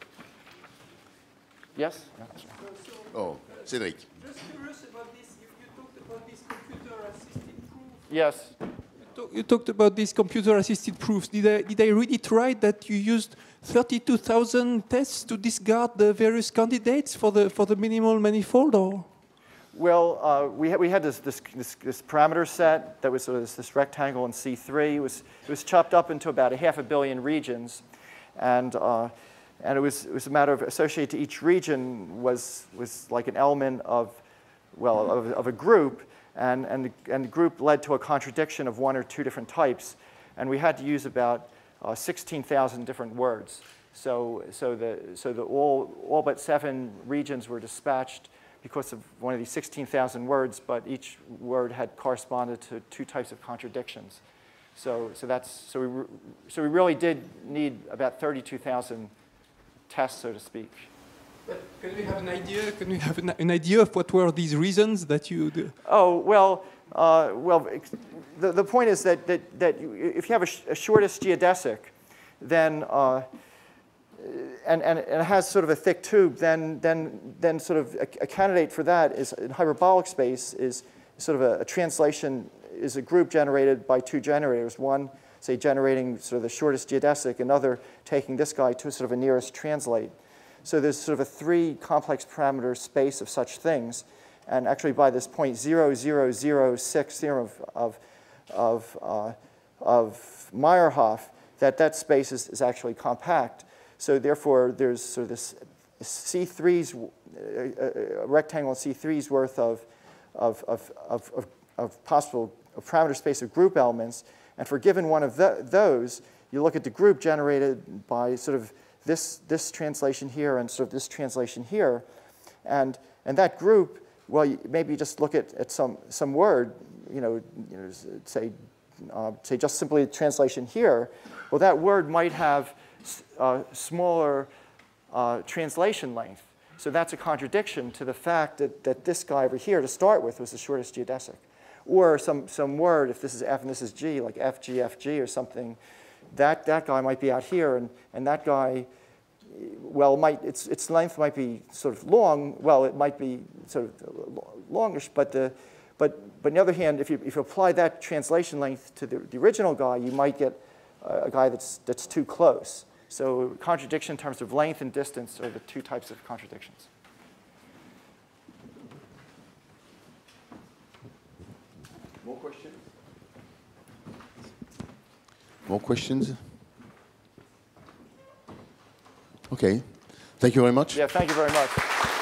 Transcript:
Yes? Oh, Cedric. Just curious about this. You, you talked about this computer-assisted proof. Yes. You, you talked about these computer-assisted proofs. Did I, did I read it right that you used 32,000 tests to discard the various candidates for the, for the minimal manifold? Or? Well, uh, we, had, we had this, this, this, this, parameter set that was sort of this, this, rectangle in C3. It was, it was chopped up into about a half a billion regions. And, uh, and it, was, it was a matter of associated to each region was, was like an element of, well, of, of a group. And, and, and the group led to a contradiction of one or two different types. And we had to use about uh, 16,000 different words. So, so, the, so the all, all but seven regions were dispatched because of one of these 16,000 words, but each word had corresponded to two types of contradictions. So, so, that's, so, we, so we really did need about 32,000 tests, so to speak. But can we have an idea? Can we have an, an idea of what were these reasons that you? Do? Oh well, uh, well, the, the point is that, that, that if you have a, sh a shortest geodesic, then uh, and, and, it has sort of a thick tube, then, then, then sort of a, a candidate for that is in hyperbolic space is sort of a, a, translation, is a group generated by two generators. One, say, generating sort of the shortest geodesic, another taking this guy to sort of a nearest translate. So there's sort of a three complex parameter space of such things. And actually by this point, 0006 theorem of, of, of, uh, of Meyerhoff, that that space is, is actually compact. So therefore, there's sort of this C3's, a, rectangle C3's worth of, of, of, of, of possible parameter space of group elements. And for given one of the, those, you look at the group generated by sort of this, this translation here and sort of this translation here. And, and that group, well, you maybe just look at, at some, some word, you know, you know say, uh, say just simply translation here. Well, that word might have uh, smaller uh, translation length. So that's a contradiction to the fact that, that this guy over here to start with was the shortest geodesic or some, some word, if this is F and this is G, like FGFG or something, that, that guy might be out here, and, and that guy, well, might, its, its length might be sort of long. Well, it might be sort of longish, but, the, but, but on the other hand, if you, if you apply that translation length to the, the original guy, you might get a, a guy that's, that's too close. So contradiction in terms of length and distance are the two types of contradictions. More questions? Okay. Thank you very much. Yeah, thank you very much.